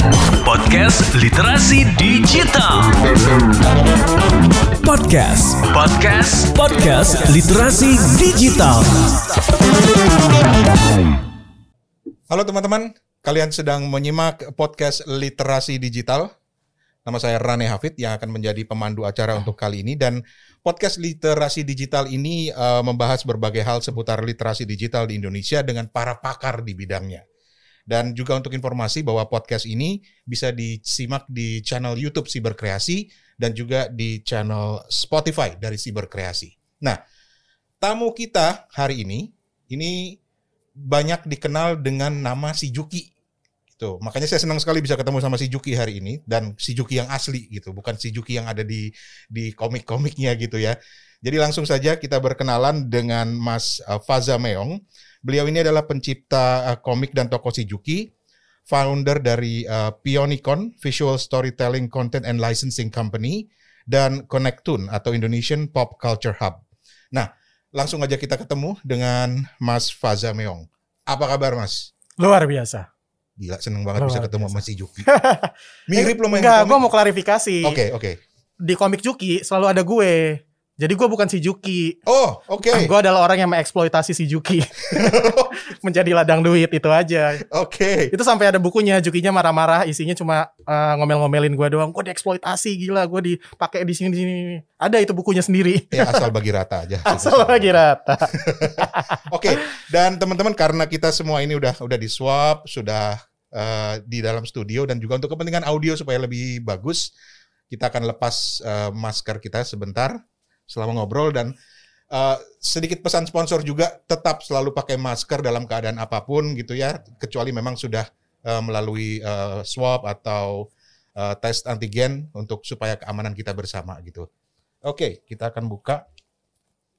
Podcast Literasi Digital. Podcast. Podcast. Podcast Literasi Digital. Halo teman-teman, kalian sedang menyimak podcast Literasi Digital. Nama saya Rane Hafid yang akan menjadi pemandu acara untuk kali ini dan podcast Literasi Digital ini uh, membahas berbagai hal seputar literasi digital di Indonesia dengan para pakar di bidangnya. Dan juga untuk informasi bahwa podcast ini bisa disimak di channel YouTube Siberkreasi dan juga di channel Spotify dari Siberkreasi. Nah, tamu kita hari ini ini banyak dikenal dengan nama si Juki gitu. Makanya saya senang sekali bisa ketemu sama si Juki hari ini dan si Juki yang asli gitu, bukan si Juki yang ada di di komik-komiknya gitu ya. Jadi langsung saja kita berkenalan dengan Mas uh, Faza Meong. Beliau ini adalah pencipta uh, komik dan toko si Juki, founder dari uh, Pionicon Visual Storytelling Content and Licensing Company dan Connectun atau Indonesian Pop Culture Hub. Nah, langsung aja kita ketemu dengan Mas Faza Meong. Apa kabar Mas? Luar biasa. Gila seneng banget Luar bisa ketemu biasa. sama si Juki. Mirip lo main Enggak, gue mau klarifikasi. Oke, oke. Di komik Juki selalu ada gue. Jadi gue bukan si Juki. Oh, oke. Gue adalah orang yang mengeksploitasi si Juki. Menjadi ladang duit itu aja. Oke. Itu sampai ada bukunya, Jukinya marah-marah, isinya cuma uh, ngomel-ngomelin gue doang. Gue dieksploitasi gila, gue dipakai di sini di sini. Ada itu bukunya sendiri. Ya asal bagi rata aja. Asal lagi rata. Oke, dan teman-teman karena kita semua ini udah udah di swap, sudah eh, di dalam studio dan juga untuk kepentingan audio supaya lebih bagus, kita akan lepas eh, masker kita sebentar selama ngobrol dan eh, sedikit pesan sponsor juga tetap selalu pakai masker dalam keadaan apa pun gitu ya, kecuali memang sudah eh, melalui eh, swab atau eh, tes antigen untuk supaya keamanan kita bersama gitu. Oke, kita akan buka